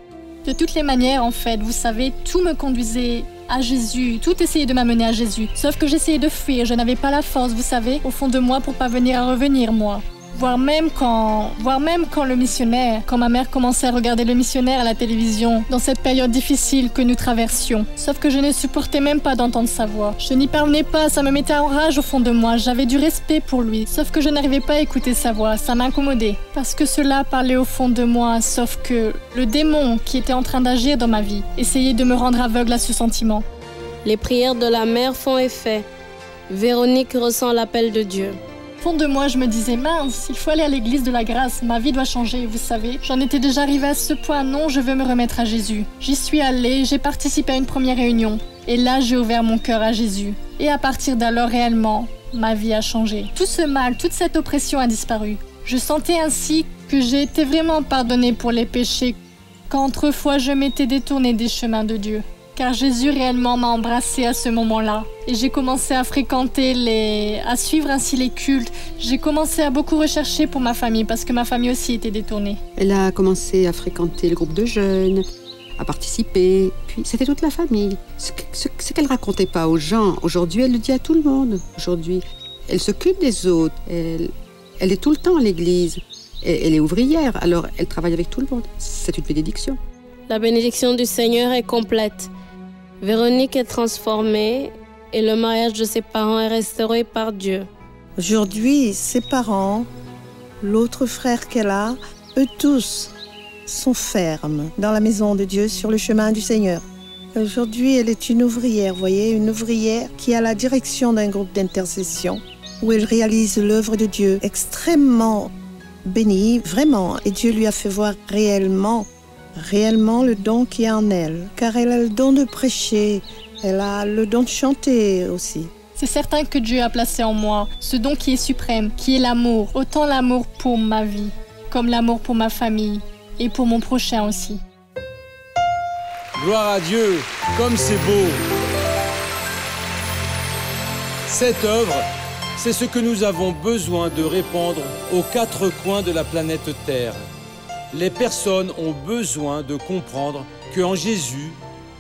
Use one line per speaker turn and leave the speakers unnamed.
De toutes les manières, en fait, vous savez, tout me conduisait à Jésus. Tout essayait de m'amener à Jésus. Sauf que j'essayais de fuir. Je n'avais pas la force, vous savez, au fond de moi pour pas venir à revenir, moi voire même quand, le missionnaire, quand ma mère commençait à regarder le missionnaire à la télévision, dans cette période difficile que nous traversions. Sauf que je ne supportais même pas d'entendre sa voix. Je n'y parvenais pas, ça me mettait en rage au fond de moi, j'avais du respect pour lui. Sauf que je n'arrivais pas à écouter sa voix, ça m'incommodait. Parce que cela parlait au fond de moi, sauf que le démon qui était en train d'agir dans ma vie essayait de me rendre aveugle à ce sentiment.
Les prières de la mère font effet. Véronique ressent l'appel de Dieu
fond de moi, je me disais, mince, il faut aller à l'église de la grâce, ma vie doit changer, vous savez. J'en étais déjà arrivée à ce point, non, je veux me remettre à Jésus. J'y suis allée, j'ai participé à une première réunion. Et là, j'ai ouvert mon cœur à Jésus. Et à partir d'alors, réellement, ma vie a changé. Tout ce mal, toute cette oppression a disparu. Je sentais ainsi que j'ai été vraiment pardonnée pour les péchés qu'autrefois je m'étais détournée des chemins de Dieu car Jésus réellement m'a embrassé à ce moment-là. Et j'ai commencé à fréquenter les... à suivre ainsi les cultes. J'ai commencé à beaucoup rechercher pour ma famille parce que ma famille aussi était détournée.
Elle a commencé à fréquenter le groupe de jeunes, à participer. Puis c'était toute la famille. Ce, qu'elle racontait pas aux gens, aujourd'hui elle le dit à tout le monde. Aujourd'hui, elle s'occupe des autres. Elle, elle est tout le temps à l'église. Elle est ouvrière, alors elle travaille avec tout le monde. C'est une bénédiction.
La bénédiction du Seigneur est complète. Véronique est transformée et le mariage de ses parents est restauré par Dieu.
Aujourd'hui, ses parents, l'autre frère qu'elle a, eux tous sont fermes dans la maison de Dieu sur le chemin du Seigneur. Aujourd'hui, elle est une ouvrière, voyez, une ouvrière qui a la direction d'un groupe d'intercession où elle réalise l'œuvre de Dieu extrêmement bénie, vraiment. Et Dieu lui a fait voir réellement réellement le don qui est en elle, car elle a le don de prêcher, elle a le don de chanter aussi.
C'est certain que Dieu a placé en moi ce don qui est suprême, qui est l'amour, autant l'amour pour ma vie, comme l'amour pour ma famille et pour mon prochain aussi.
Gloire à Dieu, comme c'est beau. Cette œuvre, c'est ce que nous avons besoin de répandre aux quatre coins de la planète Terre les personnes ont besoin de comprendre qu'en Jésus,